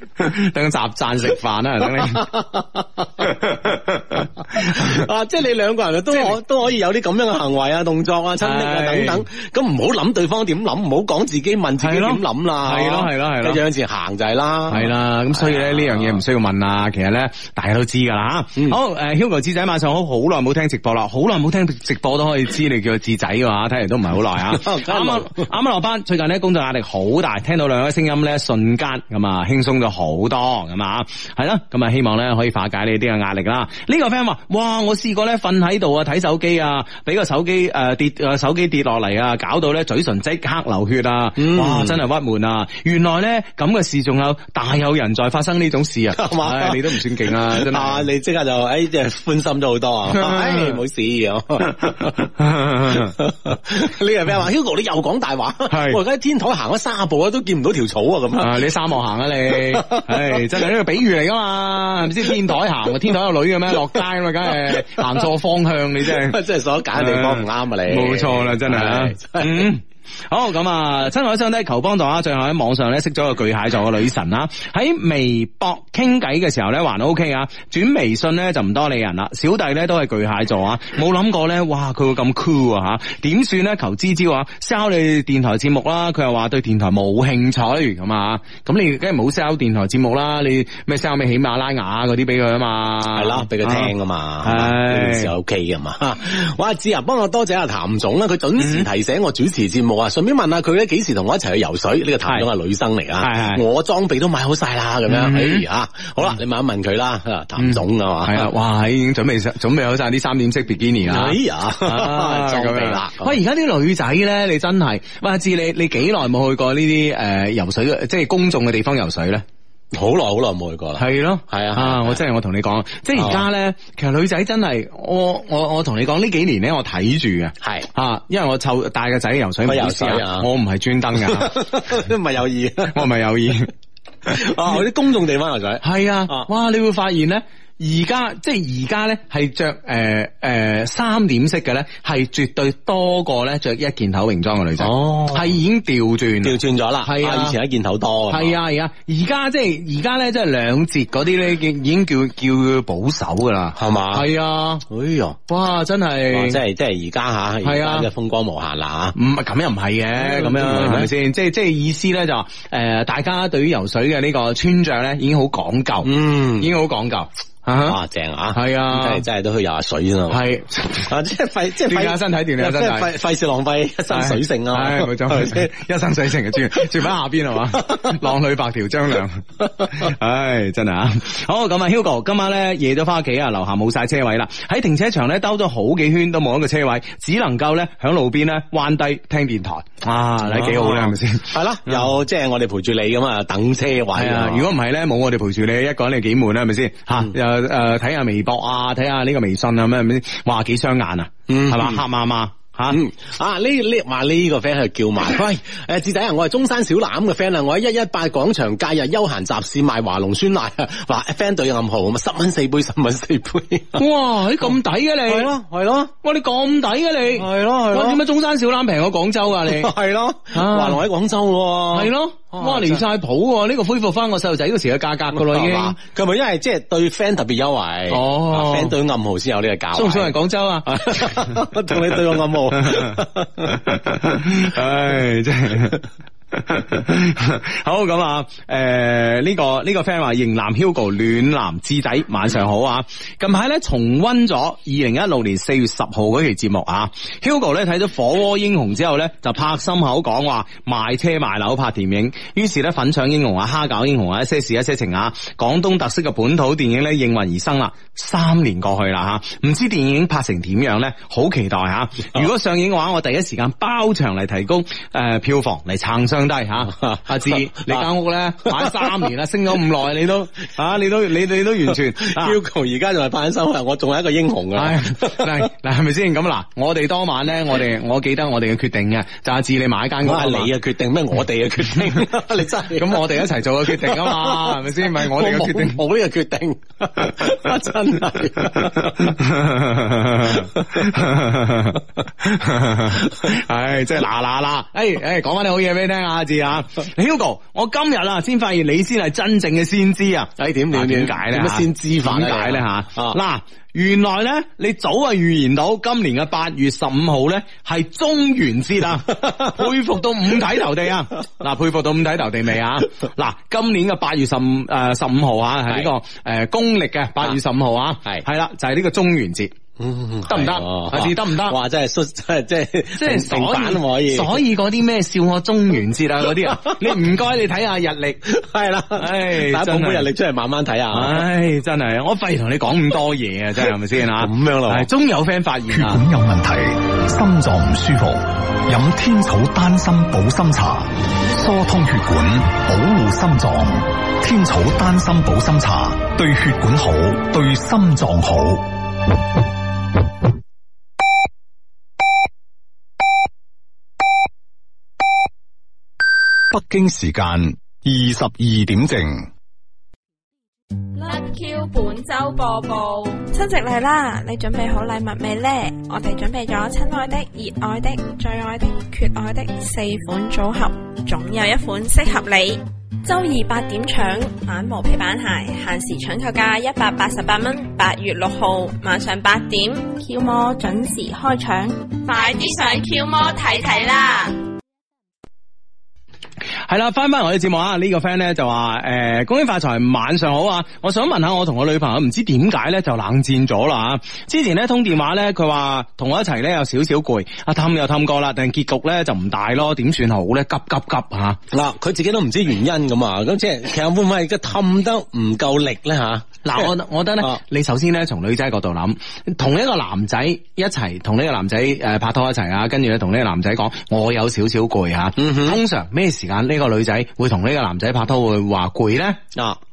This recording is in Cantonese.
咪 先？等集贊食飯啦，等你。 啊，即係你兩個人都可都可以有啲咁樣嘅行為啊、動作啊、親昵啊等係等，咁唔好諗對方點諗，唔好講自己問自己係咯點諗啦，係咯係咯係咯一樣前行就係啦，系啦，咁所以咧呢係啊樣嘢唔需要問啦，其實咧大家都知噶啦吓嗯好，诶，Hugo 志仔晚上好，好耐冇聽直播啦，好耐冇聽直播都可以知你叫佢志仔嘅話，睇嚟都唔係好耐啊。 啱啱 啱啱落班，最近咧工作壓力好大，聽到兩位聲音咧瞬間咁啊輕鬆咗好多咁啊，係啦，咁啊希望咧可以化解你啲嘅壓力啦。呢個 friend 話：，哇，我試過咧瞓喺度啊睇手機啊，俾個手機诶跌诶手機跌落嚟啊，搞到咧嘴唇即刻流血啊，嗯哇！真係鬱悶啊！原來咧咁嘅事仲有大有人在發生呢種事啊， 係嘛唉你都唔算勁 啊，真啊！係。 你即刻就誒即係寬心咗好多啊！唉，冇事咁。 你 係咩話？Hugo，你又講大話。係我而家喺天台行咗三十步啊，都見唔到條草啊咁啊！啊！你沙漠行啊你，唉，真係呢個比喻嚟噶嘛，係咪先？天台行啊，天台有女嘅咩？落街啊嘛，梗係行錯方向，你真係。 即係所揀嘅地方唔啱啊！你冇錯啦，真係啊唉嗯。好咁啊！親愛相低求幫助啊！最後喺網上咧識咗個巨蟹座嘅女神啦，喺微博傾偈嘅時候咧還 OK 啊，轉微信咧就唔多理人啦。小弟咧都係巨蟹座啊，冇諗過咧，哇佢會咁 cool 啊吓，點算咧？求支招啊！sell 你電台節目啦，佢又話對電台冇興趣咁啊，咁你梗係冇 sell 電台節目啦，你咩 sell 咩喜馬拉雅嗰啲俾佢啊嘛，系啦，俾佢聽啊嘛，係嘛係呢件事係 OK 噶嘛。 哇，志啊，幫我多謝阿譚總啦，佢準時嗯提醒我主持節目啊，順便問下佢咧幾時同我一齊去游水？呢個譚總係女生嚟啊，係係我裝備都買好晒啦，咁嗯樣，哎呀，好啦，你問一問佢啦，啊譚總啊嘛，系啊，哇！已經準備準備好晒啲三點式 bikini 啦哎。 呀， 啊裝備啦，喂，而家啲女仔咧，你真係，喂，阿志你你幾耐冇去過呢啲诶游水嘅，即係公眾嘅地方游水咧？好耐好耐冇去過啦，係咯，係啊係啊哦啊，我真係我同你講，即係而家咧，其實女仔真係，我我我同你講呢幾年咧，我睇住嘅。係啊，因為我湊帶個仔游水，唔好意思去游水啊啊，我唔係專登㗎， 唔係有意 我唔係有意。啊，去啲公眾地方游水，係啊啊，哇！你會發現咧，而家即係而家咧係着诶诶三點式嘅咧，係絕對多過咧着一件頭泳裝嘅女仔，哦係已經調轉啦調。轉咗啦，係啊以前一件頭多，係啊係啊，而家即係而家咧，即係兩節嗰啲咧，已經已經叫叫保守噶啦。係嘛，係啊，哎呀。哇！真哇！係哦即。係即係而家吓，而係啊家嘅風光無限啦啊唔係咁又唔係嘅，咁樣嗯係咪先？即係即係意思咧就誒、呃大家對於游水嘅呢個穿着咧已經好講究，已嗯，經好講究啊！哇正啊，係啊真係真係都去游下水先啊，係 啊，即係費即係費鍛鍊下身體鍛鍊下身體即係費費事浪費一身水性啊，唉，冇 係咪錯，先一生水性嘅專住翻下邊係 嘛，浪裏白條張良，唉，真係啊！好咁啊，Hugo，今晚咧夜咗翻屋企啊，樓下冇晒車位啦，喺停車場咧兜咗好幾圈都冇一個車位，只能夠咧響路邊咧彎低聽電台，啊，睇幾好咧，係咪先？係啦，有即係我哋陪住你咁啊，等車位嗯系啊，如果唔係咧，冇我哋陪住你，一個人你幾悶啊啦，係咪先？吓嗯又诶睇下微博啊，睇下呢個微信啊，咩咩，哇幾雙眼啊，嗯係嘛黑麻麻吓，嗯啊呢呢話呢個 friend 喺度叫 埋，喂誒志仔啊，我係中山小欖嘅 friend 啊，我喺一一八廣場假日休閒集市賣華龍酸奶啊， 嗱 friend 對暗號咁啊，十蚊四杯，十蚊四杯，啊哇 你咁抵嘅你，係咯係咯。哇你咁抵嘅你，係咯係咯哇點解中山小欖平過廣州 啊你？系咯，啊華龍喺廣州喎，係咯，啊哇離晒譜喎，呢個恢復翻我細路仔嗰時嘅價格噶 啦已係嘛經。佢咪因為即係對 friend 特別優惠，哦啊，friend 對暗號先有呢個價，送唔 送嚟？廣州 啊？ 同你對我暗號，唉，真係。 好咁啊，诶、呢、個呢、個 friend 話型男 Hugo 暖男之仔，晚上好啊！近排咧重温咗二零一六年四月十號嗰期節目啊，Hugo 咧睇咗《火鍋英雄》之後咧，就拍心口講話賣車賣樓拍電影，於是咧粉腸英雄啊、蝦餃英雄啊、一些事一些情啊、廣東特色嘅本土電影咧應運而生啦。三年過去啦吓，唔知電影拍成點樣咧？好期待吓！如果上映嘅話，我第一時間包場嚟提供誒、呃票房嚟撐雙低吓。阿志，你間屋咧買三年啦，升咗咁耐，你都啊，你都你你都完全啊 Hugo 而家仲係扮生啊，我仲係一個 英雄啊！系嗱嗱，系咪先咁嗱？我哋當晚咧，我哋我記得我哋嘅決定嘅，就阿志你買間屋 我係你啊嘅決定咩？我哋嘅決 定，你真係嘛，咁我哋一齊做個決定啊嘛，係咪先？咪我哋嘅決定。冇冇呢 個決定， 真係。 唉，真系嗱嗱嗱！诶诶，讲翻哎啲好嘢俾你听啊，阿志 啊，Hugo，我今日啊先發現你先係真正嘅先知啊！誒點啊點點解咧？點乜先知法點解咧吓？嗱，原來咧你早啊預言到今年嘅八月十五號咧係中元節 啊，佩服到五體投地啊！嗱，佩服到五體投地未 啊？嗱，今年嘅八月十五诶十五號啊，係呢個诶公歷嘅八月十五號啊，係係啦，就係呢個中元節。得得唔得阿志得唔得嗯啊哇！真係真係真係即係平板都所可以以，所以嗰啲咩笑我中元節啊嗰啲 啊，你唔該你睇下日曆。係啦，唉大家真係捧本日曆出嚟慢慢睇下。唉，真係，我費事同你講咁多嘢啊，真係係咪先啊？咁樣咯係終有 friend 發現血啊管，有問題，心臟唔舒服，飲天草丹參保心茶，疏通血管，保護心臟。天草丹參保心茶對血管好，對心臟好。北京時間二十二點正。甩 Q 本周播報。親戚嚟啦，你準備好禮物未呢？我哋準備咗親愛的、熱愛的、最愛的、缺愛的四款組合，總有一款適合你。周二八點搶反毛皮板鞋，限時搶購價一百八十八蚊，八月六號晚上八點，Q 魔準時開搶。快啲上 Q 魔睇睇啦！係啦，翻翻我哋節目啊，呢個 friend 咧就話诶，恭喜發財，晚上好啊！我想問下，我同我女朋友唔知點解咧就冷戰咗啦之前咧通電話咧，佢話同我一齊咧有少少攰，啊氹又氹過啦，但係結局咧就唔大咯，點算好咧？急急急啊！嗱，佢自己都唔知原因咁啊，咁即係其實會唔會係個氹得唔夠力咧吓？嗱， 我我覺得咧啊，你首先咧從女仔角度諗，同一個男仔一齊，同呢個男仔誒拍拖一齊啊，跟住咧同呢個男仔講，我有少少攰嚇。嗯哼通常咩時間呢個女仔會同呢個男仔拍拖會話攰咧？啊